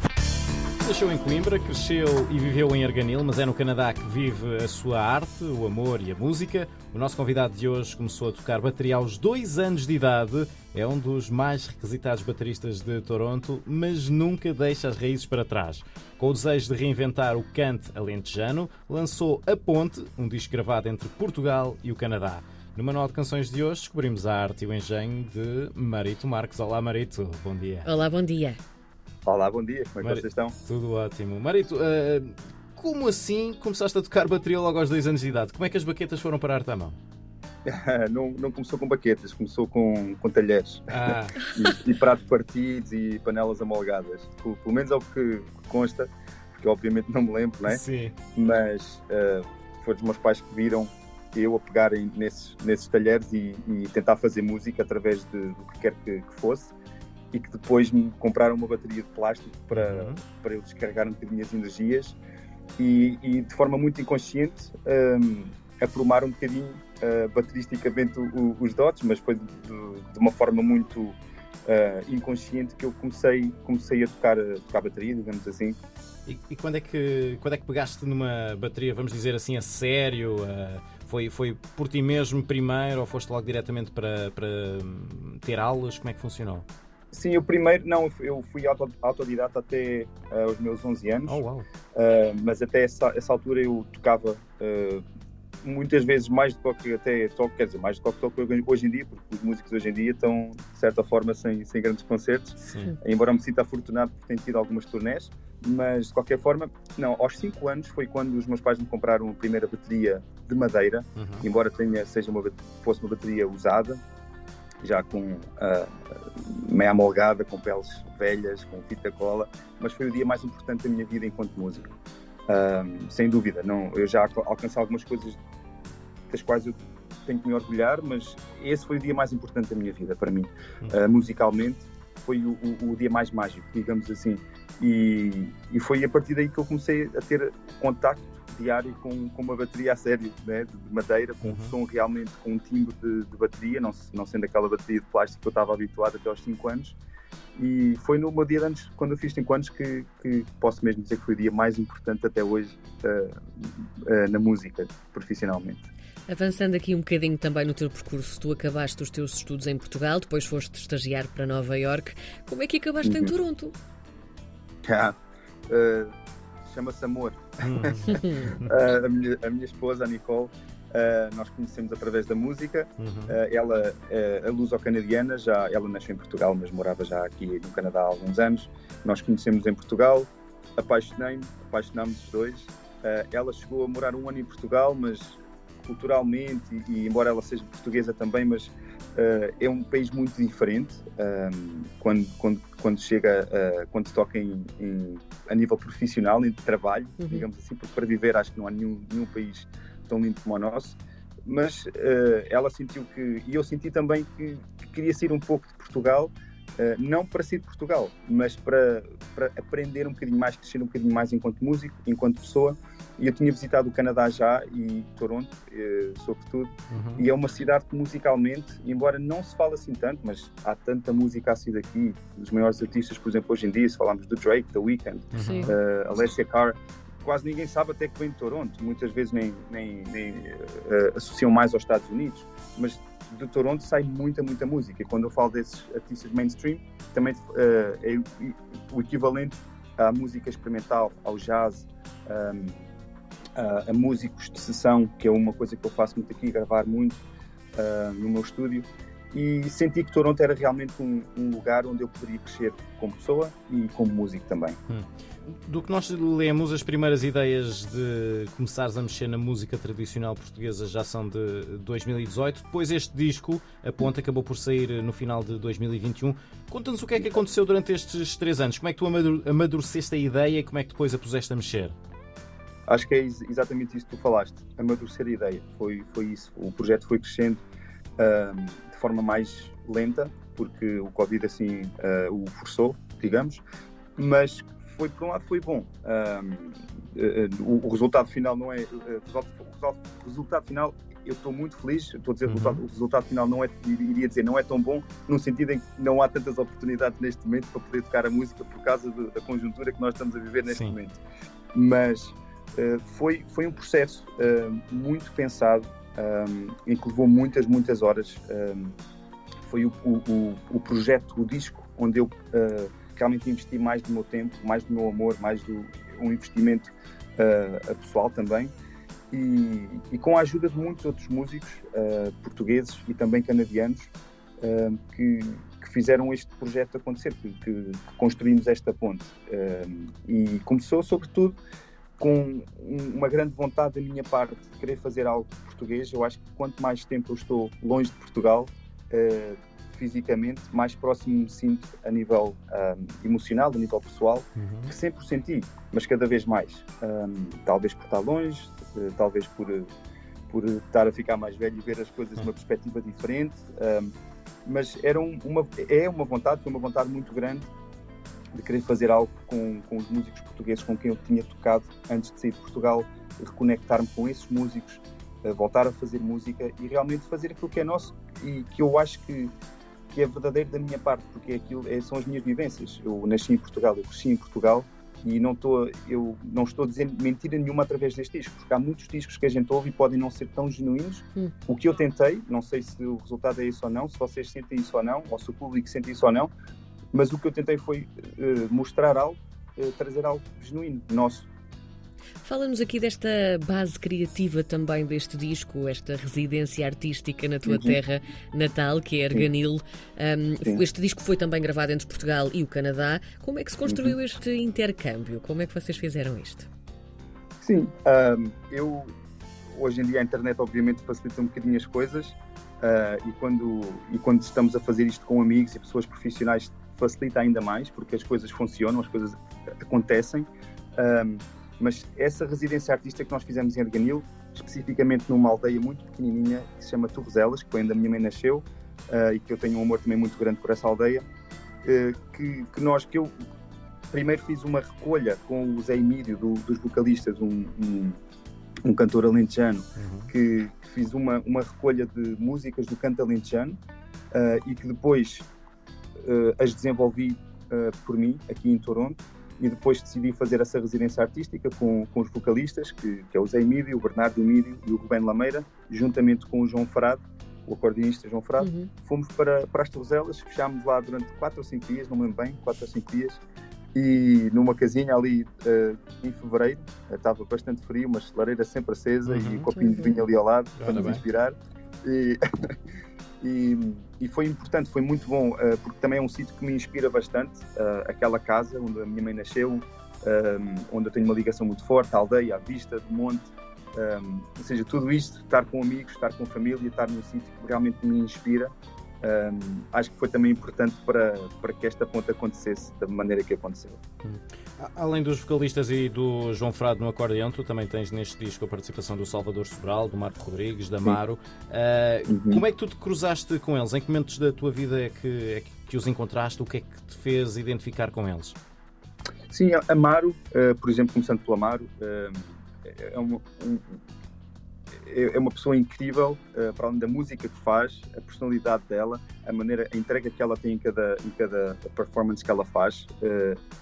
Nasceu em Coimbra, cresceu e viveu em Arganil, mas é no Canadá que vive a sua arte, o amor e a música. O nosso convidado de hoje começou a tocar bateria aos dois anos de idade. É um dos mais requisitados bateristas de Toronto, mas nunca deixa as raízes para trás. Com o desejo de reinventar o cante alentejano, lançou A Ponte, um disco gravado entre Portugal e o Canadá. No Manual de Canções de hoje descobrimos a arte e o engenho de Marito Marques. Olá, Marito, bom dia. Olá, bom dia. Olá, bom dia, como é que vocês estão? Tudo ótimo. Marito, eh, como assim começaste a tocar bateria logo aos dois anos de idade? Como é que as baquetas foram parar-te à mão? não, não começou com baquetas, começou com, com talheres Ah, e, e pratos partidos e panelas amolgadas. Pelo, pelo menos é o que consta, porque obviamente não me lembro, não é? sim. Mas eh, foram os meus pais que viram eu a pegarem nesses, nesses talheres e, e tentar fazer música através de, do que quer que, que fosse e que depois me compraram uma bateria de plástico para, Uhum. para eu descarregar um bocadinho as energias e, e de forma muito inconsciente um, aprumar um bocadinho uh, bateristicamente o- o- os dotes, mas foi de, de uma forma muito uh, inconsciente que eu comecei, comecei a tocar, a tocar bateria, digamos assim. E, e quando, é que, quando é que pegaste numa bateria, vamos dizer assim, a sério? Foi, foi por ti mesmo primeiro ou foste logo diretamente para, para hum, ter aulas? Como é que funcionou? Sim, eu primeiro, não, eu fui auto- autodidata até uh, os meus 11 anos. Oh, uau. Uh, mas até essa, essa altura eu tocava uh, muitas vezes mais do que até toco, quer dizer, mais do que toco hoje em dia, porque os músicos hoje em dia estão, de certa forma, sem, sem grandes concertos, Sim. embora me sinta afortunado por ter tido algumas turnés, mas de qualquer forma, não, aos 5 anos foi quando os meus pais me compraram a primeira bateria de madeira, Uhum. embora tenha, seja uma, fosse uma bateria usada, já com ah, meia amolgada, com peles velhas, com fita cola, mas foi o dia mais importante da minha vida enquanto músico. Ah, sem dúvida, não, eu já alca- alcancei algumas coisas das quais eu tenho que me orgulhar, mas esse foi o dia mais importante da minha vida para mim. Ah, musicalmente, foi o, o- o dia mais mágico, digamos assim. E, e foi a partir daí que eu comecei a ter contacto diário com, com uma bateria a sério, né, de de madeira, com Uhum. um som realmente, com um timbre de, de bateria, não, não sendo aquela bateria de plástico que eu estava habituado até aos 5 anos. E foi no meu dia de anos, quando eu fiz 5 anos, que, que posso mesmo dizer que foi o dia mais importante até hoje ah, ah, na música, profissionalmente. Avançando aqui um bocadinho também no teu percurso, tu acabaste os teus estudos em Portugal, depois foste estagiar para Nova York. Como é que acabaste em Uhum. Toronto? Ah, ah, Chama-se Amor. Uhum. Ah, a, minha, a minha esposa, a Nicole, ah, nós conhecemos através da música. Uhum. Ah, ela é luso-canadiana, já, ela nasceu em Portugal, mas morava já aqui no Canadá há alguns anos. Nós conhecemos em Portugal, apaixonei-me, apaixonámos os dois. Ela chegou a morar um ano em Portugal, mas culturalmente, e, e embora ela seja portuguesa também, mas ah, é um país muito diferente ah, quando, quando, quando chega, ah, quando se toca em, em- a nível profissional, em trabalho, Uhum. digamos assim, porque para viver acho que não há nenhum, nenhum país tão lindo como o nosso mas eh, ela sentiu que, e eu senti também que, que queria sair um pouco de Portugal, não para sair de Portugal, mas para, para aprender um bocadinho mais, crescer um bocadinho mais enquanto músico, enquanto pessoa. E eu tinha visitado o Canadá já e Toronto, eh, sobretudo, Uhum. e é uma cidade que musicalmente, embora não se fale assim tanto, mas há tanta música a sair daqui, dos maiores artistas, por exemplo, hoje em dia, se falarmos do Drake, The Weeknd, Sim. uh, Alessia Carr, quase ninguém sabe até que vem de Toronto. Muitas vezes nem, nem, nem uh, associam mais aos Estados Unidos, mas de Toronto sai muita, muita música. E quando eu falo desses artistas mainstream, também uh, é o- equivalente à música experimental, ao jazz, um, a, a músicos de sessão, que é uma coisa que eu faço muito aqui, gravar muito uh, no meu estúdio. E senti que Toronto era realmente um, um lugar onde eu poderia crescer como pessoa e como músico também. Do que nós lemos, as primeiras ideias de começares a mexer na música tradicional portuguesa já são de 2018. Depois este disco, a ponta, acabou por sair no final de 2021. Conta-nos o que é que aconteceu durante estes três anos. Como é que tu amadu- amadureceste a ideia e como é que depois a puseste a mexer? Acho que é ex- exatamente isso que tu falaste, amadurecer a ideia. Foi, foi isso. O projeto foi crescendo de forma mais lenta, porque o Covid assim ah, o forçou, digamos, mas foi por um lado foi bom. Ahm, eh, eh, o, resultado final não é. o resultado final eu estou muito feliz. Estou a dizer uhum. o, resultado, o resultado final não é, iria dizer, não é tão bom, no sentido em que não há tantas oportunidades neste momento para poder tocar a música por causa de, da conjuntura que nós estamos a viver neste Sim. momento. Mas uh, foi, foi um processo uh, muito pensado, um, em que levou muitas, muitas horas. Um, foi o, o, o, projeto, o disco, onde eu uh, realmente investi mais do meu tempo, mais do meu amor, mais do um investimento pessoal também e, e, com a ajuda de muitos outros músicos uh, portugueses e também canadianos uh, que, que, fizeram este projeto acontecer, que, que construímos esta ponte. Uh, e começou, sobretudo, com uma grande vontade da minha parte de querer fazer algo português. Eu acho que quanto mais tempo eu estou longe de Portugal, fisicamente, mais próximo me sinto a nível um, emocional, a nível pessoal, uhum. que sempre senti, mas cada vez mais. Um, talvez por estar longe, eh, talvez por, eh, por estar a ficar mais velho e ver as coisas de uma perspectiva diferente, um, mas era uma, é uma vontade, foi uma vontade muito grande de querer fazer algo com, com os músicos portugueses com quem eu tinha tocado antes de sair de Portugal, reconectar-me com esses músicos, voltar a fazer música e realmente fazer aquilo que é nosso e que eu acho que que é verdadeiro da minha parte, porque é aquilo é, são as minhas vivências. Eu nasci em Portugal, eu cresci em Portugal e não estou, eu não estou dizer mentira nenhuma através deste disco, porque há muitos discos que a gente ouve e podem não ser tão genuínos. Hum. O que eu tentei, não sei se o resultado é isso ou não, se vocês sentem isso ou não, ou se o público sente isso ou não, mas o que eu tentei foi uh, mostrar algo, uh, trazer algo genuíno, nosso. Fala-nos aqui desta base criativa também deste disco, esta residência artística na tua uhum. terra natal, que é Arganil. Um, este disco foi também gravado entre Portugal e o Canadá. Como é que se construiu uhum. este intercâmbio? Como é que vocês fizeram isto? Sim, um, eu hoje em dia a internet obviamente facilita um bocadinho as coisas uh, e, quando, e quando estamos a fazer isto com amigos e pessoas profissionais facilita ainda mais porque as coisas funcionam, as coisas acontecem. Um, mas essa residência artística que nós fizemos em Arganil, especificamente numa aldeia muito pequenininha que se chama Torrezelas, que foi onde a minha mãe nasceu uh, e que eu tenho um amor também muito grande por essa aldeia, uh, que, que, nós, que eu primeiro fiz uma recolha com o Zé Emílio, do, dos vocalistas, um, um, um cantor alentejano, uhum. que, que, fiz uma, uma recolha de músicas do canto alentejano uh, e que depois as desenvolvi por mim aqui em Toronto e depois decidi fazer essa residência artística com, com os vocalistas, que, que é o Zé Emílio, o Bernardo Emílio e o Rubén Lameira, juntamente com o João Frado, o acordeonista João Frado. Uhum. Fomos para, para as Torrezelas, fechámos lá durante 4 ou 5 dias, não me lembro bem, 4 ou 5 dias, e numa casinha ali uh, em fevereiro, estava bastante frio, mas lareira sempre acesa uhum. e um copinho de vinho ali ao lado para nos inspirar. E, e, e, foi importante, foi muito bom, uh, porque também é um sítio que me inspira bastante, uh, aquela casa onde a minha mãe nasceu, um, ehm, onde eu tenho uma ligação muito forte, a aldeia, a vista do monte, um, ou seja, tudo isto, estar com amigos, estar com família, estar num sítio que realmente me inspira, um, acho que foi também importante para, para que esta ponta acontecesse da maneira que aconteceu. Hum. Além dos vocalistas e do João Frado no acordeão, tu também tens neste disco a participação do Salvador Sobral, do Marco Rodrigues, da Amaro. Uh, uhum. Como é que tu te cruzaste com eles? Em que momentos da tua vida é que, é que os encontraste? O que é que te fez identificar com eles? Sim, Amaro, uh, por exemplo, começando pelo Amaro, uh, é, uma, um, é, é uma pessoa incrível, uh, para além da música que faz, a personalidade dela, a maneira, a entrega que ela tem em cada, em cada performance que ela faz. Uh,